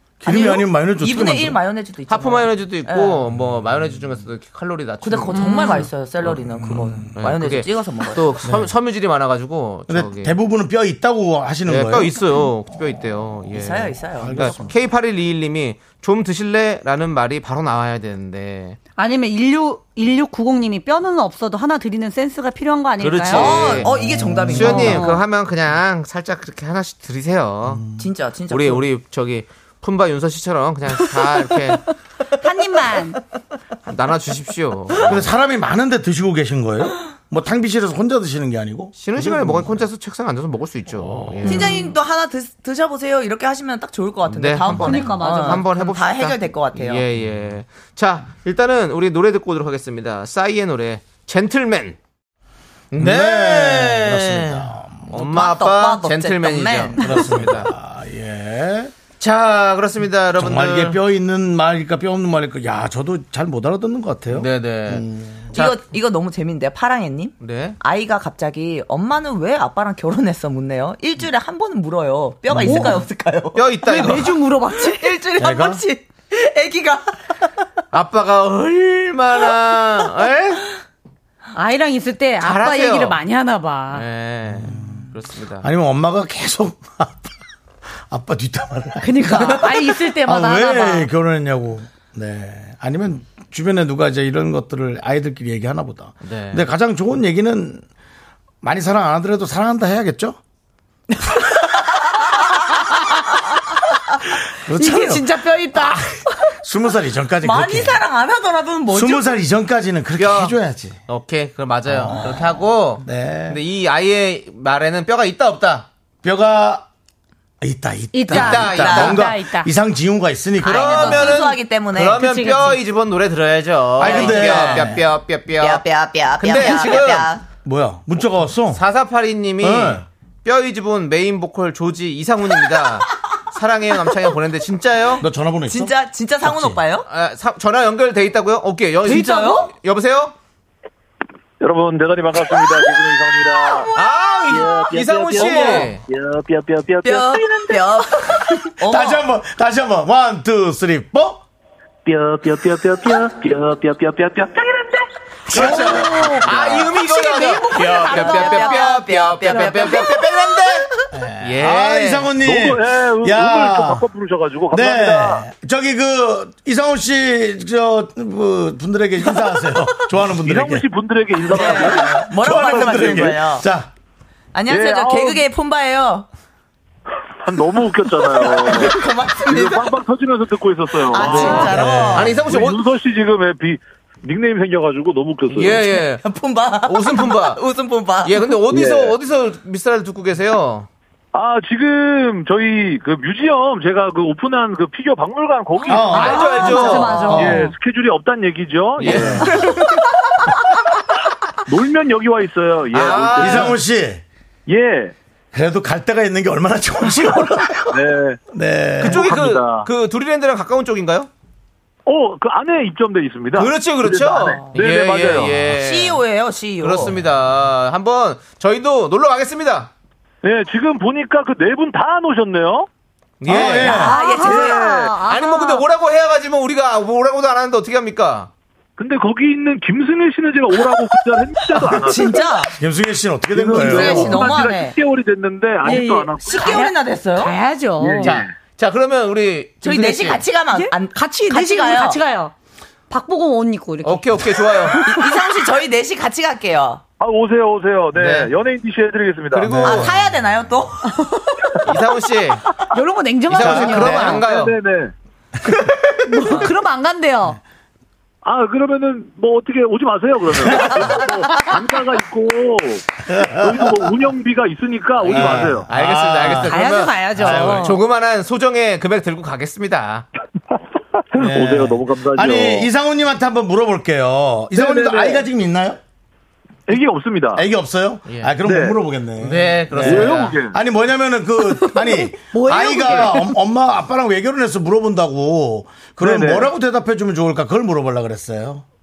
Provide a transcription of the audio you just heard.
기름이 아니면 마요네즈 어떻게 2분의 만들어? 1 마요네즈도 있죠. 하프 마요네즈도 있고 예. 뭐 마요네즈 중에서도 이렇게 칼로리 낮추. 근데 그거 정말 음. 맛있어요. 샐러리는 그거는 마요네즈 찍어서 먹어요. 음. 또 섬- 섬유질이 많아가지고 근데 저기 대부분은 뼈 있다고 하시는 예, 거예요. 뼈 있어요. 뼈 있대요. 예. 있어요, 있어요. 그러니까 K8121님이 좀 드실래라는 말이 바로 나와야 되는데 아니면 16 1690님이 뼈는 없어도 하나 드리는 센스가 필요한 거 아닐까요? 그렇지. 음. 어, 어, 이게 정답인 거. 네. 수현님 어. 그거 하면 그냥 살짝 그렇게 하나씩 드리세요. 음. 진짜 진짜. 우리 우리 저기 품바 윤서 씨처럼 그냥 다 이렇게 한 입만. 나눠 주십시오. 근데 사람이 많은데 드시고 계신 거예요? 뭐 탕비실에서 혼자 드시는 게 아니고? 쉬는 시간에 먹으니 혼자서 책상 앉아서 먹을 수 어. 있죠. 음. 예. 팀장님도 하나 드, 드셔보세요. 이렇게 하시면 딱 좋을 것 같은데. 네, 다음 번에. 그러니까 맞아. 어, 한번 그럼 해봅시다. 다 해결될 것 같아요. 예, 예. 자, 일단은 우리 노래 듣고 오도록 하겠습니다. 싸이의 노래, 젠틀맨. 네. 그렇습니다. 엄마, 오빠, 아빠, 오빠, 젠틀맨이죠. 젠틀맨. 그렇습니다. 예. 자, 그렇습니다, 여러분들. 정말 이게 뼈 있는 말일까 뼈 없는 말일까? 야, 저도 잘 못 알아듣는 것 같아요. 네네. 음. 자, 이거 이거 너무 재밌는데 파랑애님. 네. 아이가 갑자기 엄마는 왜 아빠랑 결혼했어 묻네요. 일주일에 한 번은 물어요. 뼈가 있을까요 없을까요? 뼈 있다, 왜 이거. 매주 물어봤지? 일주일에 한 애가? 번씩. 애기가 아빠가 얼마나, 에? 아이랑 있을 때 아빠 잘하세요. 얘기를 많이 하나 아. 봐. 네. 그렇습니다. 아니면 엄마가 계속 아빠, 아빠 뒷담화를. 그니까 아이 있을 때마다 아, 하나 봐. 왜 결혼했냐고. 네. 아니면 주변에 누가 이제 이런 것들을 아이들끼리 얘기하나 보다. 네. 근데 가장 좋은 얘기는 많이 사랑 안 하더라도 사랑한다 해야겠죠? 이게 그렇잖아요. 진짜 뼈 있다. 스무 살 이전까지 많이 그렇게. 사랑 안 하더라도 뭐죠? 스무 살 이전까지는 그렇게 뼈. 해줘야지. 오케이, 그럼 맞아요. 그렇게 하고. 네. 근데 이 아이의 말에는 뼈가 있다 없다. 뼈가 있다 있다 있다, 있다, 있다, 뭔가 있다. 이상 징후가 있으니까 그러면은- 그러면은 순수하기 때문에. 그러면 그치, 뼈 그치. 이집은 노래 들어야죠. 아니, 근데- 뼈, 뼈, 뼈, 뼈, 뼈. 뼈뼈뼈뼈뼈 근데 지금 뭐야 문자가 왔어 4482님이 네. 뼈 이집은 메인 보컬 조지 이상훈입니다. 사랑해요 남창이 보냈는데 진짜요? 너 전화번호 있어 진짜 진짜 상훈 오빠예요? 아, 사- 전화 연결돼 있다고요? 오케이. 여, 진짜요? 여보세요? 여러분 대단히 반갑습니다. 기분이 이상합니다. 예, 아, 이, 상훈 씨. 뼈 뼈. 어머. 다시 한번 다시 한번 원투 쓰리 포 아, 이 음이 이거야. 메인 보컬이 다르다. 뼈뼈뼈뼈뼈뼈뼈뼈뼈뼈뼈뼈뼈뼈뼈뼈뼈뼈뼈뼈뼈뼈뼈뼈뼈뼈뼈뼈뼈뼈뼈뼈뼈뼈뼈뼈뼈뼈뼈뼈뼈뼈뼈뼈뼈뼈뼈뼈뼈뼈뼈뼈뼈뼈뼈뼈뼈뼈뼈뼈뼈뼈 아 이상훈님 부르셔가지고 네 저기 그 이상훈 씨저 그 분들에게 인사하세요 좋아하는 분들에게 분들에게 인사드립니다. 뭐라고 좋아하는 말씀하시는 분들에게. 거예요? 자 안녕하세요. 예, 저 아우. 아, 개그계의 폼바예요. 너무 웃겼잖아요. 이거 고맙습니다. 빵빵 터지면서 듣고 있었어요. 아 진짜로. 아니 이상훈 씨 우리 옷, 윤서 씨 지금 애 비, 닉네임 생겨가지고 너무 웃겼어요. 예, 예. 폼바. 옷은 품바. 웃음 폼바. 예, 근데 어디서 네. 예. 어디서 미스라를 듣고 계세요? 아, 지금 저희 그 뮤지엄 제가 그 오픈한 그 피규어 박물관 네. 거기. 어, 알죠, 알죠. 맞아, 맞아. 어. 예, 스케줄이 없단 얘기죠. 예. 예. 놀면 여기 와 있어요. 예. 아, 올 때. 이상훈 씨 예. 그래도 갈 데가 있는 게 얼마나 좋은지 몰라요 네. 네 그쪽이 행복합니다. 그, 그 두리랜드랑 가까운 쪽인가요? 어, 그 안에 입점돼 있습니다. 그렇죠, 그렇죠. 네, 네, 맞아요. 예. E CEO예요, CEO. 그렇습니다. 한번 저희도 놀러 가겠습니다. 네, 지금 보니까 그 네 분 다 안 오셨네요. 예. 아, 예. 아, 예, 죄송해요. 아니 뭐 근데 오라고 해야가지면 우리가 뭐 오라고도 안 하는데 어떻게 합니까? 근데 거기 있는 김승일 씨는 제가 오라고 그날 했는데도 안 왔어요. 진짜? 김승일 씨는 어떻게 된 김승일 거예요 씨 너무- 너무하네. 네. 10개월이 됐는데 아직도 안 왔고. 예, 10개월이나 됐어요? 가야죠. 자, 자 그러면 우리 저희 김승혜 넷이 씨. 같이 가면 안- 안 같이 같이 네 넷이 우리 가요. 같이 가요. 박보검 옷 입고 이렇게. 오케이 오케이 좋아요. 어. 이상훈 씨 저희 넷이 같이 갈게요. 아, 오세요, 오세요. 네. 네. 연예인 DC 해드리겠습니다. 그리고 어. 아, 사야 되나요, 또? 이상훈 씨, 이상훈 이런 거 씨 냉정하거든요. 그러면 안 가요. 네네. 뭐, 그러면 안 간대요. 아, 그러면은, 뭐, 어떻게, 오지 마세요, 그러면. 단가가 있고, 여기서 뭐, 운영비가 있으니까 오지 마세요. 알겠습니다, 아. 알겠습니다. 가야죠, 그러면 가야죠. 아유, 조그만한 소정의 금액 들고 가겠습니다. 네. 오세요, 너무 감사하죠. 아니 이상훈님한테 한번 물어볼게요. 이상훈님도 네네네. 아이가 지금 있나요? 애기 없습니다. 아기 없어요? 예. 아 그럼 네. 못 물어보겠네. 왜요, 네, 그렇습니다. 그게? 아니 뭐냐면은 그 아니 아이가 엄- 엄마 아빠랑 왜 결혼해서 물어본다고 그럼 네네. 뭐라고 대답해주면 좋을까 그걸 물어보려 그랬어요.